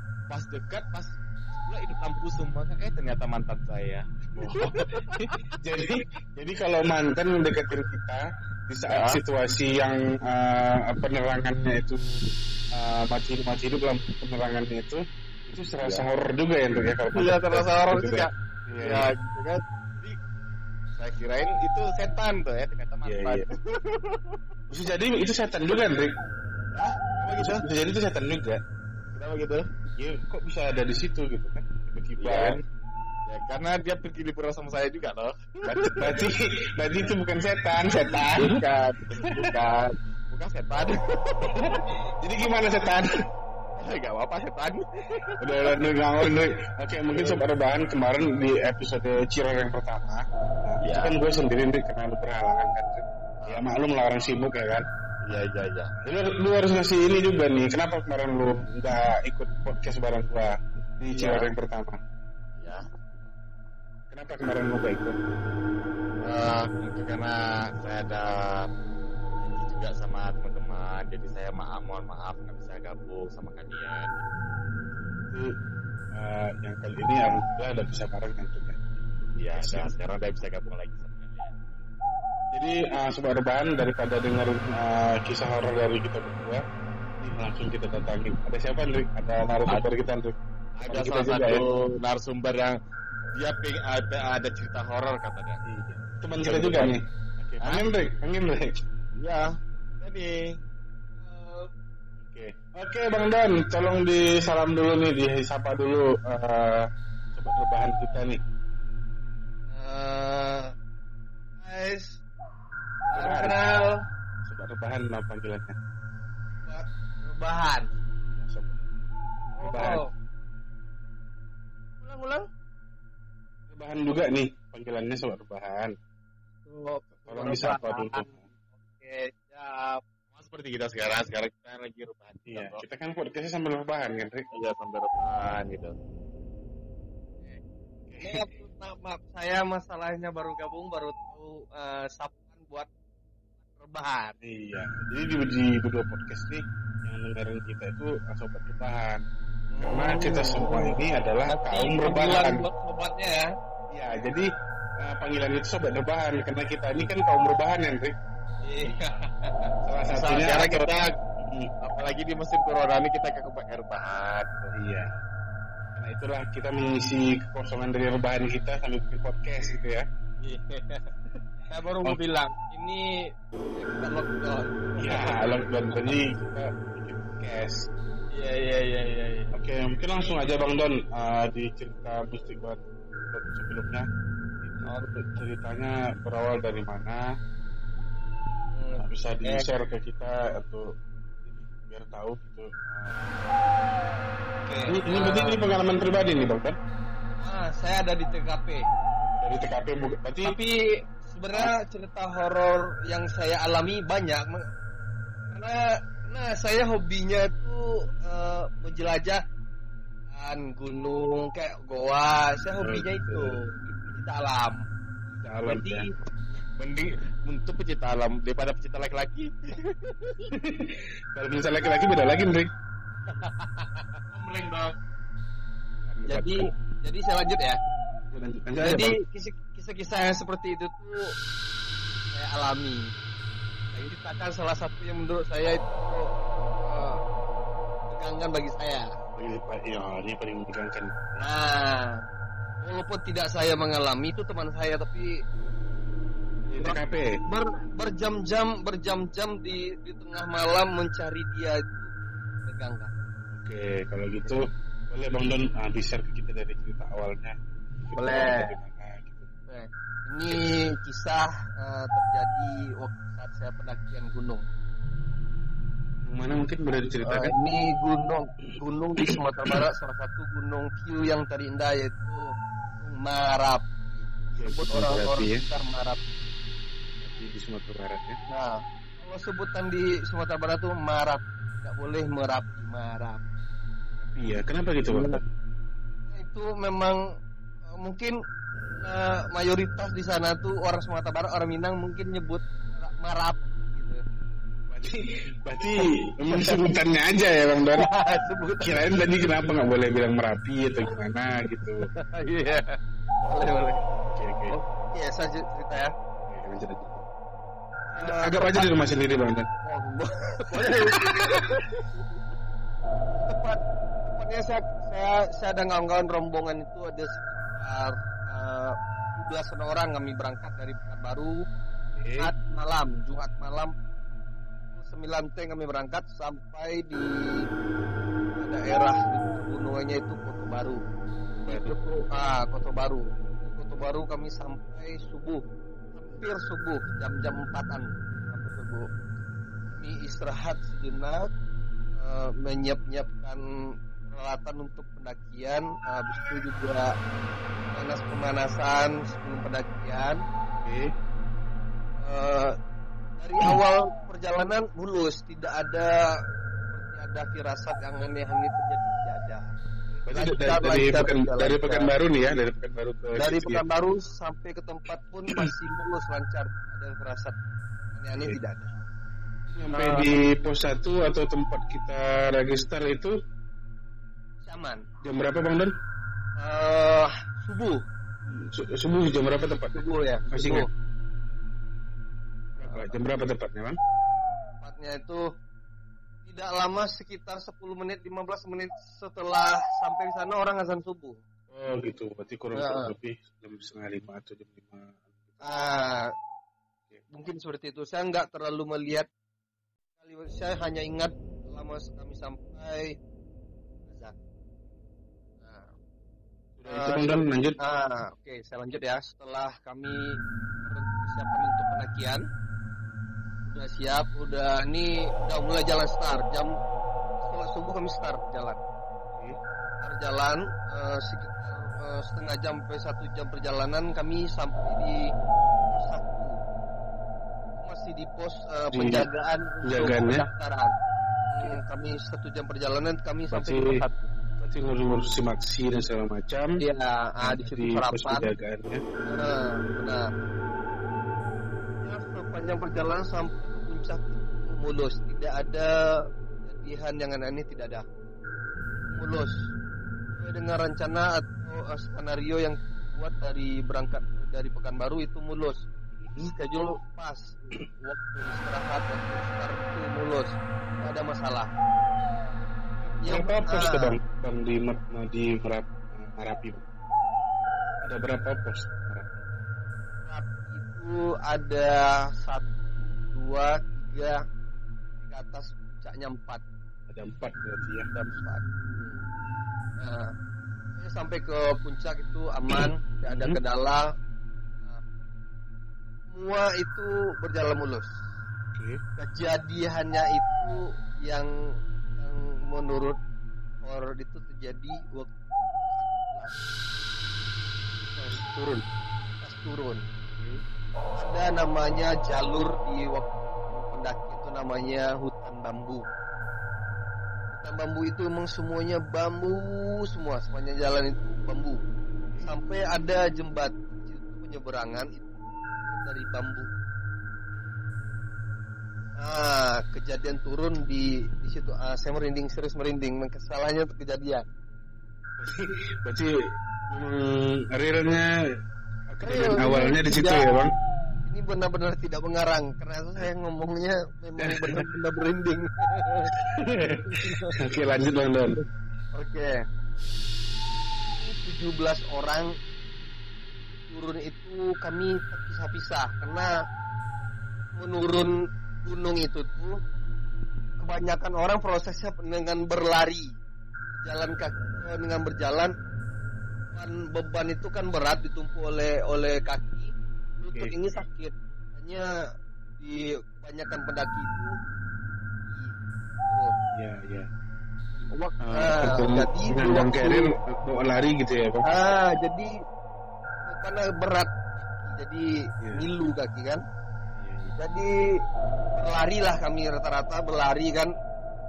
pas dekat pas pula hidup lampu semua kan eh ternyata mantan saya. Oh. jadi jadi kalau mantan mendekatin kita di saat Ya. situasi yang uh, penerangannya itu uh, mati hidup mati hidup lampu penerangannya itu itu serasa Ya. horor juga ya untuk ya kalau Iya terasa horor Gitu juga. ya. Ya gitu kan. Jadi saya kirain itu setan tuh ya ternyata mantan. iya. Bisa jadi itu setan juga, Hendrik. Hah? Kenapa gitu? Bisa jadi itu setan juga. Kenapa gitu? Ya, kok bisa ada di situ gitu kan? Tiba-tiba kan. Ya karena dia pergi liburan sama saya juga loh. Berarti, berarti, berarti itu bukan setan, setan. Bukan, bukan, bukan setan. Jadi gimana setan? Gak apa-apa setan. udah udah nggak mau, udah. Oke, mungkin sobat rebahan kemarin di episode Ciror yang pertama, nah, itu Ya. kan gue sendiri nih karena lu berhalangan kan. Ya maklum lah orang sibuk ya kan. Iya iya iya. Lu, lu harus ngasih ini juga nih. Kenapa kemarin lu nggak ikut podcast bareng gua di Ciror Ya. yang pertama? Ya. Kenapa kemarin lu gak ikut? Eh, mungkin karena saya ada juga sama teman-teman, jadi saya maaf mohon maaf nggak bisa gabung sama kalian. Jadi eh, yang kali ini alhamdulillah udah bisa bareng kan juga. Iya, ya. sekarang udah bisa gabung lagi sama kalian. Jadi uh, sobat rebahan daripada dengar eh, kisah horor dari kita berdua, ini langsung kita datangin. Ada siapa Andri? Ada narasumber kita Andri. Ada Kita salah satu ya. narasumber yang dia ping ada, ada cerita horor katanya. Teman kita juga nih. Angin Andri, angin Andri. Iya. Jadi Oke, oke Bang Don, tolong disalam dulu nih, disapa dulu eh, sobat rebahan kita nih. Eh, guys, salam kenal Sobat rebahan nama panggilannya. buat rebahan. Ya, sobat. Rebahan. Oh. Ulang-ulang. Rebahan juga nih panggilannya sobat rebahan. Tuh, Tolong disapa dulu. Oke, siap. Seperti kita sekarang, sekarang kita lagi rebahan. Iya, kita kan podcastnya sambil rebahan kan, Rik? Iya sambil rebahan gitu. Maaf, saya masalahnya baru gabung, baru tahu eh, sapuan buat rebahan. Iya, jadi di, di berdua podcast nih yang dengerin kita itu sobat rebahan. Karena kita semua ini adalah kaum rebahan. buat sobatnya ya. Iya, jadi eh, panggilan itu sobat rebahan karena kita ini kan kaum rebahan ya, Rik. Iya. Salah satunya sekarang kita apalagi di musim corona ini kita ke rebahan. Iya. Karena itulah kita mengisi kekosongan dari rebahan kita sambil bikin podcast gitu ya. Saya baru mau bilang, ini kita lockdown. Ya, lockdown tadi kita bikin cash. Iya iya iya iya. iya. Oke, mungkin langsung aja Bang Don uh, di cerita musik buat buat sebelumnya. Itu ceritanya berawal dari mana? Hmm, Bisa di Eh. share ke kita atau biar tahu gitu. Oke. Ini, ini berarti ini pengalaman pribadi nih Bang Don ah, saya ada di TKP. dari TKP berarti Tapi sebenarnya cerita horor yang saya alami banyak karena karena saya hobinya itu eh, menjelajah kan gunung kayak goa. Saya hobinya itu kita alam. alam Jadi ya. Mending untuk pecinta alam daripada pecinta laki-laki. Kalau misalnya laki-laki beda lagi nih. jadi jadi saya lanjut ya. Lanjut, lanjut aja, Jadi kisah-kisah yang seperti itu tuh saya alami. Saya ceritakan salah satu yang menurut saya itu megangkan bagi saya. Ya, ini paling menegangkan. Nah, walaupun tidak saya mengalami itu teman saya tapi Di TKP. ber, berjam-jam berjam-jam di di tengah malam mencari dia itu megangkan. Oke, kalau gitu boleh Bang Don ah, di-share ke kita dari cerita awalnya. Cerita Boleh. mana, gitu. Nah, ini kisah eh, terjadi waktu saat saya pendakian gunung. Yang mana mungkin boleh Eh, diceritakan? ini gunung gunung di Sumatera Barat salah satu gunung view yang terindah yaitu Marap. Sebut Gunung orang-orang ya. sekitar Marap. Di, Sumatera Barat ya. Nah, kalau sebutan di Sumatera Barat tuh Marap, tidak boleh Merapi, Marap. Iya, kenapa gitu Bang? Nah, itu memang eh, mungkin eh, mayoritas di sana tuh orang Sumatera Barat, orang Minang mungkin nyebut Marap gitu. Berarti, berarti memang sebutannya aja ya Bang Don. Kirain tadi kenapa nggak boleh bilang Merapi atau gimana gitu. Iya. boleh, boleh. Oke, oke. Oke, saya cerita ya. Oke, lanjut aja. Eh, Agak aja di rumah sendiri Bang. Oh, boleh. Tepat, tepatnya saya, saya, saya dan kawan-kawan rombongan itu ada sekitar uh, 12 orang kami berangkat dari Pekanbaru Oke. Jumat malam, Jumat malam 9 teng kami berangkat sampai di daerah gunungannya itu Kota Baru. Itu ah Kota Baru. Di Kota Baru kami sampai subuh, hampir subuh, jam-jam empatan hampir subuh. Kami istirahat sejenak, eh, menyiap-nyiapkan peralatan untuk pendakian. Habis itu juga panas pemanasan sebelum pendakian. Oke. Eh, dari awal perjalanan mulus, tidak ada seperti ada firasat yang aneh-aneh terjadi. Berarti dari, dari, pekan, dari. Pekanbaru nih ya, dari Pekanbaru ke Dari situ ya. Pekanbaru sampai ke tempat pun masih mulus lancar, ada firasat aneh-aneh Oke. tidak ada. Sampai Ah. di pos 1 atau tempat kita register itu Aman. jam berapa Bang Don? Eh, subuh, Su- Subuh jam berapa tepatnya? subuh ya. Masih subuh. ingat? Berapa? Jam berapa tepatnya Bang? Tepatnya itu tidak lama sekitar 10 menit 15 menit setelah sampai di sana orang azan subuh. Oh gitu, berarti kurang kurang lebih jam setengah lima atau jam lima. Ah, mungkin seperti itu. Saya nggak terlalu melihat. Kali- Saya hanya ingat lama kami sampai azan. Nah, Sudah itu Bang Don lanjut. ah, oke, saya lanjut ya. Setelah kami persiapan untuk pendakian, udah siap, udah ini udah mulai jalan start. Jam setelah subuh kami start jalan. Oke. Start jalan eh, sekitar eh, setengah jam sampai satu jam perjalanan kami sampai di pos satu masih di pos Di penjagaan untuk penjagaan ya? pendaftaran. Hmm, kami satu jam perjalanan kami sampai di pos satu. berarti ngurus simaksi dan segala macam. Iya, ah, di situ di pos sarapan. penjagaan ya. Nah, benar. Ya, sepanjang perjalanan sampai itu mulus, tidak ada kejadian yang aneh tidak ada. Mulus. Sesuai dengan rencana atau eh, skenario yang buat dari berangkat dari Pekanbaru itu mulus. Schedule pas, waktu istirahat, waktu start itu mulus, tidak ada masalah. Berapa pos tuh Bang? Bang di di Merap- Merapi? Ada berapa pos? Merapi? ada satu, dua, tiga, ke atas puncaknya empat. Ada empat berarti ya. Ada empat. Nah, saya sampai ke puncak itu aman, tidak ada Hmm. kendala. Nah, semua itu berjalan mulus. Oke. Kejadiannya itu yang yang menurut horor itu terjadi waktu saat Turun. pas turun. Ada namanya jalur di waktu pendaki itu namanya hutan bambu. Hutan bambu itu memang semuanya bambu semua, sepanjang jalan itu bambu. Sampai ada jembatan itu penyeberangan itu dari bambu. Ah, kejadian turun di di situ. Ah, saya merinding, serius merinding. Kesalahannya itu kejadian. Berarti hmm, realnya Real, awalnya di situ ya bang. Ini benar-benar tidak mengarang karena saya ngomongnya memang benar-benar merinding. Oke lanjut bang Don. Oke. 17 orang turun itu kami terpisah-pisah karena menurun gunung itu tuh kebanyakan orang prosesnya dengan berlari jalan kaki eh, dengan berjalan beban, beban itu kan berat ditumpuk oleh oleh kaki lutut Oke. ini sakit hanya di kebanyakan pendaki itu turun Ya ya. Wak- Uh, ah, jadi waktu- Keril bawa lari gitu ya bang. Ah, jadi karena berat jadi ngilu kaki kan. Iya, iya. Jadi berlari lah kami rata-rata berlari kan.